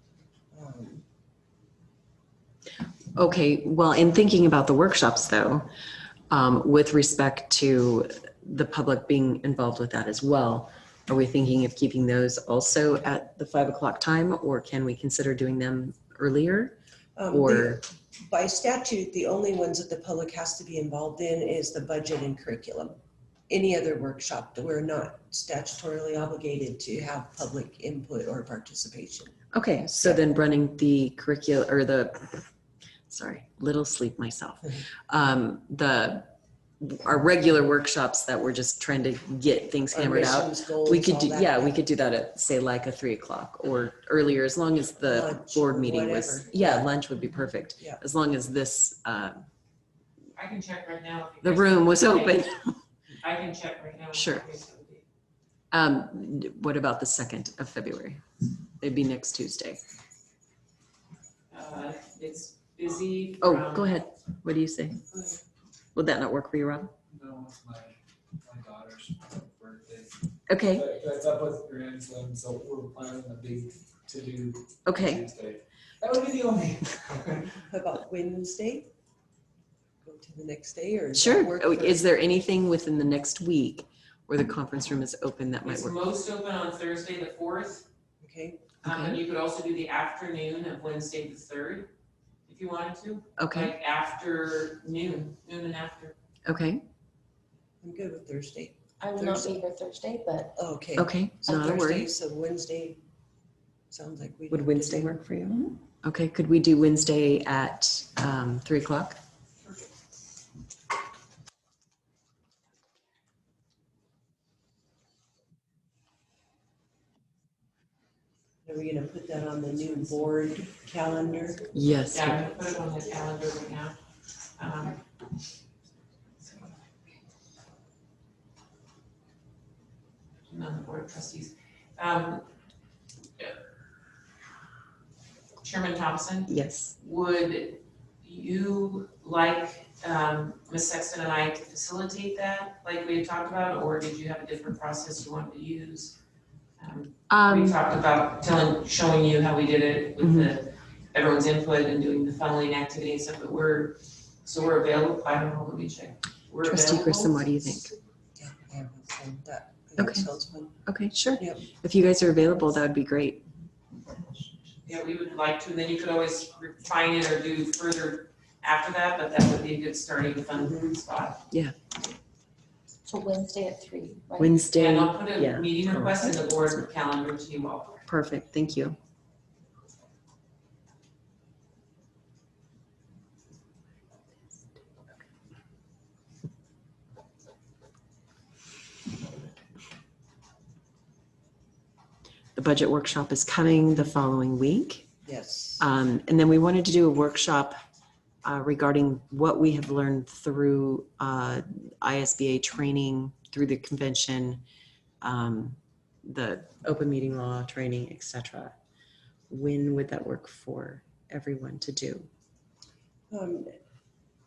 or, um, Okay, well, in thinking about the workshops though, um, with respect to the public being involved with that as well, are we thinking of keeping those also at the five o'clock time or can we consider doing them earlier? um, the- Or, By statute, the only ones that the public has to be involved in is the budget and curriculum. Any other workshop that we're not statutorily obligated to have public input or participation. okay, so then running the curriculum or the, sorry, little sleep myself. Um, the, our regular workshops that we're just trying to get things Our hammered out. missions, goals, We could all do, that. yeah, we could do that at, say, like a three o'clock or earlier, as long as the Lunch or board meeting was, whatever. yeah, lunch would be perfect. Yeah. As long as this, uh, I can check right now. if you the guys- room was open. I can check right now. if Sure. you guys have the- Um, what about the second of February? It'd be next Tuesday. uh, It's busy. Oh, from- go ahead. What do you say? Go ahead. Would that not work for you, Rob? No, it's my, my daughter's birthday. Okay, But That's up with grandson, so we're planning a big to-do okay. Tuesday. That would be the only. How about Wednesday? Go to the next day or? does that Sure. work Oh, for- Is there anything within the next week where the conference room is open that might It's work? most open on Thursday, the fourth, Okay, um, and Okay. you could also do the afternoon of Wednesday, the third, if you wanted to. Okay, Like after noon, noon and after. okay, I'm good with Thursday. I will not be Thursday. here Thursday, but Okay. okay. So Not a Thursday, worry. So Wednesday, sounds like we. Would Wednesday work for you? Okay, could we do Wednesday at um, three o'clock? Are we gonna put that on the new board calendar? Yes. Yeah, I'm gonna put it on the calendar right now. Um, I'm on the board of trustees. Um, Chairman Thompson? Yes. Would you like um, Ms. Sexton and I to facilitate that, like we had talked about, or did you have a different process you wanted to use? Um, We Um, Mm-hmm. talked about telling, showing you how we did it with the, everyone's input and doing the funneling activity and stuff, but we're, so we're available, I don't know, let me check. We're Trustee Grissom, available? what do you think? Yeah, I have a phone that, I think Okay. sounds fun. Okay, sure. Yep. If you guys are available, that would be great. Yeah, we would like to, and then you could always refine it or do further after that, but that would be a good starting Mm-hmm. fun spot. so Wednesday at three, right? And Wednesday, I'll put yeah. Oh, a meeting request in the board calendar to you all. perfect, thank you. The budget workshop is coming the following week. Yes. Um, and then we wanted to do a workshop uh, regarding what we have learned through uh, ISBA training, through the convention, um, the open meeting law training, et cetera. When would that work for everyone to do? Um,